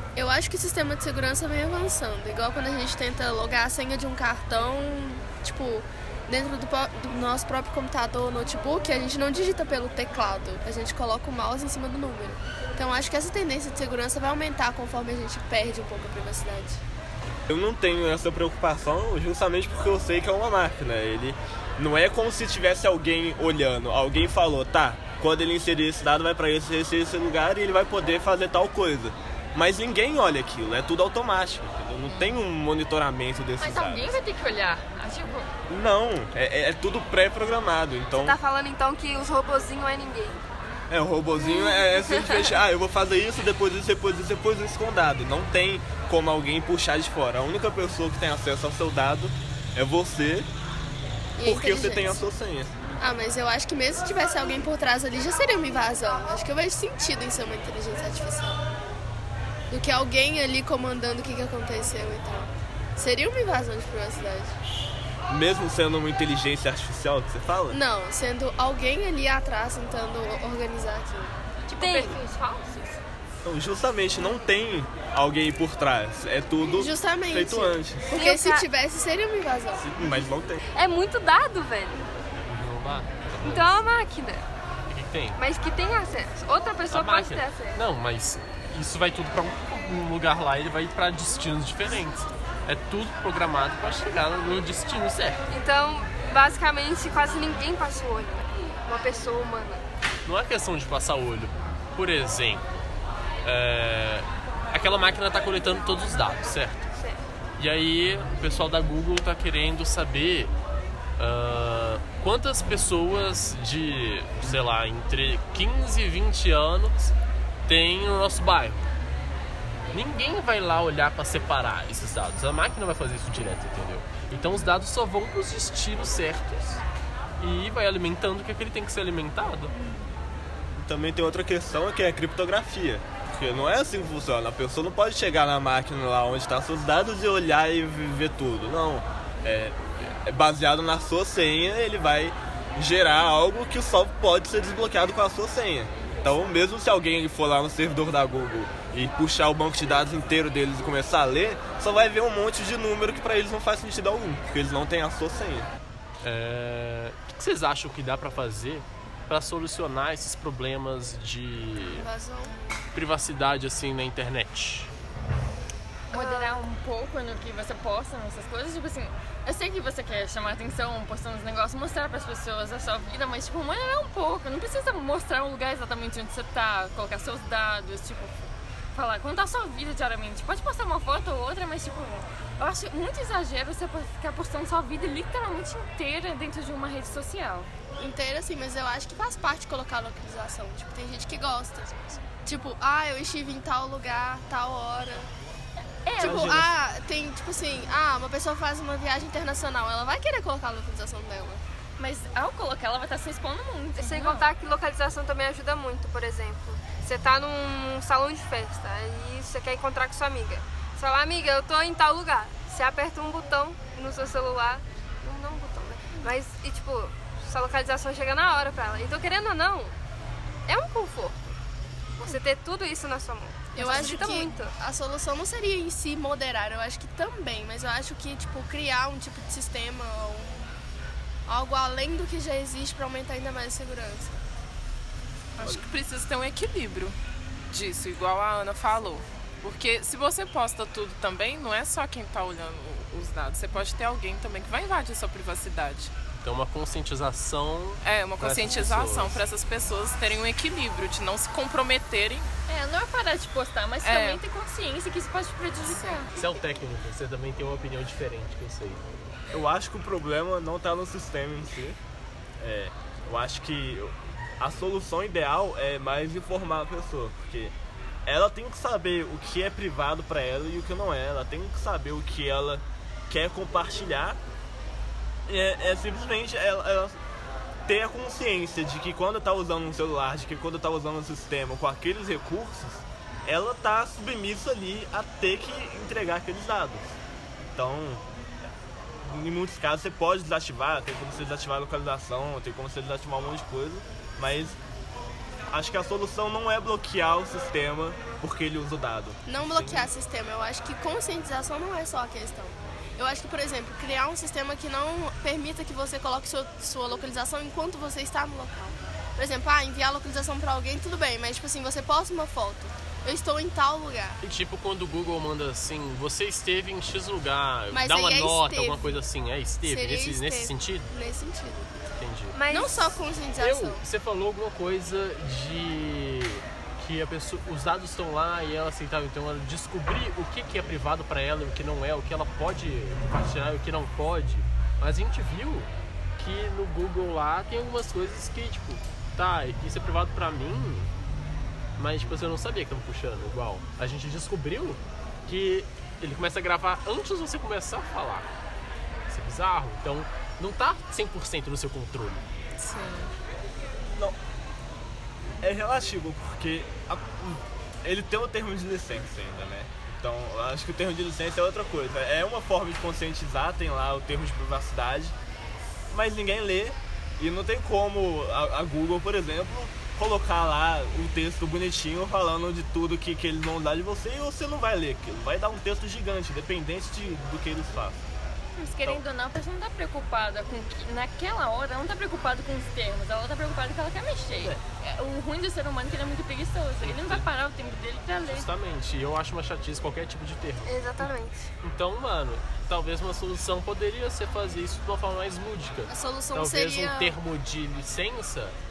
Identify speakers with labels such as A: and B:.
A: Eu acho que o sistema de segurança vem avançando. Igual quando a gente tenta logar a senha de um cartão, tipo, dentro do, do nosso próprio computador ou notebook, a gente não digita pelo teclado, a gente coloca o mouse em cima do número. Então acho que essa tendência de segurança vai aumentar conforme a gente perde um pouco a privacidade.
B: Eu não tenho essa preocupação justamente porque eu sei que é uma máquina. Ele não é como se tivesse alguém olhando. Alguém falou, tá, quando ele inserir esse dado vai para esse, esse, esse lugar e ele vai poder fazer tal coisa. Mas ninguém olha aquilo, é tudo automático. entendeu? Não tem um monitoramento desses
C: Mas
B: dados.
C: alguém vai ter que olhar. Ah, Tipo,
B: Não, é, é- é tudo pré-programado. Então,
D: Tá falando então que os robozinhos é ninguém.
B: é, o robozinho é, é simplesmente, ah, eu vou fazer isso, depois isso, depois isso, depois isso com dado. Não tem como alguém puxar de fora. A única pessoa que tem acesso ao seu dado é você,
A: E
B: porque você tem a sua senha.
A: Ah, mas eu acho que mesmo se tivesse alguém por trás ali, já seria uma invasão. Acho que eu vejo sentido em ser uma inteligência artificial. Do que alguém ali comandando o que, que aconteceu e tal. Seria uma invasão de privacidade.
B: Mesmo sendo uma inteligência artificial que você fala?
A: Não, sendo alguém ali atrás tentando organizar aquilo.
C: tipo
D: Tem.
C: perfis falsos.
B: Então, justamente não tem alguém por trás. É tudo
A: Justamente.
B: feito antes.
A: Porque se tivesse, seria uma invasão.
B: Mas não tem.
D: É muito dado, velho. Então é uma máquina.
E: O que, que tem?
D: Mas que tem acesso. Outra pessoa
E: A
D: pode ter
E: máquina.
D: acesso.
E: Não, mas isso vai tudo pra um, lugar lá, ele vai pra destinos diferentes. É tudo programado pra chegar no destino certo.
D: Então, basicamente, quase ninguém passa o olho. Uma pessoa humana.
E: Não é questão de passar olho. Por exemplo, é, aquela máquina tá coletando todos os dados, certo?
D: Certo.
E: E aí o pessoal da Google tá querendo saber quantas pessoas de, sei lá, entre 15 e 20 anos tem no nosso bairro. Ninguém vai lá olhar para separar esses dados. A máquina vai fazer isso direto, entendeu? Então os dados só vão para os destinos certos e vai alimentando o que, é que ele tem que ser alimentado.
B: Também tem outra questão que é a criptografia. Porque não é assim que funciona. A pessoa não pode chegar na máquina lá onde estão seus dados e olhar e ver tudo. Não. É baseado na sua senha, ele vai gerar algo que só pode ser desbloqueado com a sua senha. Então, mesmo se alguém for lá no servidor da Google e puxar o banco de dados inteiro deles e começar a ler, só vai ver um monte de número que pra eles não faz sentido algum, porque eles não têm a sua senha.
E: É, O que vocês acham que dá para fazer para solucionar esses problemas de
A: Invasão.
E: privacidade assim na internet?
C: Moderar um pouco no que você posta nessas coisas. Tipo assim, eu sei que você quer chamar atenção postando os negócios, mostrar pras pessoas a sua vida, mas tipo, moderar um pouco. Não precisa mostrar o lugar exatamente onde você tá, colocar seus dados, tipo, falar, contar a sua vida diariamente. Pode postar uma foto ou outra, mas tipo, eu acho muito exagero você ficar postando sua vida literalmente inteira dentro de uma rede social.
A: Inteira, assim, mas eu acho que faz parte colocar localização. Tipo, tem gente que gosta. Tipo, ah, eu estive em tal lugar, tal hora.
C: É,
A: Tipo,
B: Imagina.
A: ah, tem, tipo assim, ah, uma pessoa faz uma viagem internacional, ela vai querer colocar a localização dela.
C: mas ao colocar ela vai estar se expondo muito.
D: Sem
C: entendeu?
D: contar que localização também ajuda muito, por exemplo. Você tá num salão de festa e você quer encontrar com sua amiga. Você fala, amiga, eu tô em tal lugar. Você aperta um botão no seu celular. Não, não um botão, né? Mas, e tipo, sua localização chega na hora pra ela. Então, querendo ou não, é um conforto. Você ter tudo isso na sua mão.
A: Eu acho que
D: muito.
A: a solução não seria em si moderar, eu acho que também, mas eu acho que, tipo, criar um tipo de sistema ou algo além do que já existe pra aumentar ainda mais a segurança.
F: Acho que precisa ter um equilíbrio disso, igual a Ana falou. Porque se você posta tudo também, não é só quem tá olhando os dados. Você pode ter alguém também que vai invadir sua privacidade.
E: Então uma conscientização
F: É, uma conscientização para essas pessoas terem um equilíbrio, de não se comprometerem.
C: É, não é parar de postar, mas
F: É.
C: também ter consciência que isso pode te prejudicar.
E: Você é o técnico, você também tem uma opinião diferente, que eu sei.
B: Eu acho que o problema não está no sistema em si. É, eu acho que a solução ideal é mais informar a pessoa, porque ela tem que saber o que é privado para ela e o que não é. Ela tem que saber o que ela quer compartilhar. É, é simplesmente ela, ela ter a consciência de que quando está usando um celular, de que quando está usando um sistema com aqueles recursos, ela está submissa ali a ter que entregar aqueles dados. Então, em muitos casos você pode desativar, tem como você desativar a localização, tem como você desativar um monte de coisa, mas acho que a solução não é bloquear o sistema porque ele usa o dado.
A: Não bloquear sistema, eu acho que conscientização não é só a questão. Eu acho que, por exemplo, criar um sistema que não permita que você coloque sua, sua localização enquanto você está no local. Por exemplo, ah, enviar a localização para alguém, tudo bem, mas tipo assim, você posta uma foto. Eu estou em tal lugar.
E: E tipo quando o Google manda assim, você esteve em X lugar,
A: Mas
E: dá uma
A: é
E: nota,
A: esteve.
E: alguma coisa assim. É, esteve,
A: Seria
E: nesse, nesse
A: esteve.
E: sentido?
A: Nesse sentido.
E: Entendi.
D: Mas
A: Não só conscientização.
E: Eu, você falou alguma coisa de que a pessoa, os dados estão lá e ela aceitava, então ela descobrir o que, que é privado para ela e o que não é, o que ela pode compartilhar e o que não pode. Mas a gente viu que no Google lá tem algumas coisas que, tipo, tá, isso é privado pra mim, mas tipo, você não sabia que estavam puxando igual. A gente descobriu que ele começa a gravar antes de você começar a falar. Isso é bizarro. Então, não tá 100% no seu controle.
F: Sim.
B: É relativo, porque a- ele tem o termo de licença ainda, né? Então, acho que o termo de licença é outra coisa. É uma forma de conscientizar, tem lá o termo de privacidade, mas ninguém lê e não tem como a, a Google, por exemplo, colocar lá um texto bonitinho falando de tudo que, que eles vão dar de você e você não vai ler aquilo. Vai dar um texto gigante, dependente de, do que eles façam.
C: Mas querendo ou não, a pessoa não tá preocupada com que. Naquela hora, ela não tá preocupada com os termos, ela tá preocupada que ela quer mexer. É, O ruim do ser humano é que ele é muito preguiçoso. Ele não vai parar o tempo dele pra ler.
E: Justamente. E eu acho uma chatice qualquer tipo de termo.
D: Exatamente.
E: Então, mano, talvez uma solução poderia ser fazer isso de uma forma mais lúdica.
A: A solução
E: Talvez
A: seria.
E: um termo de licença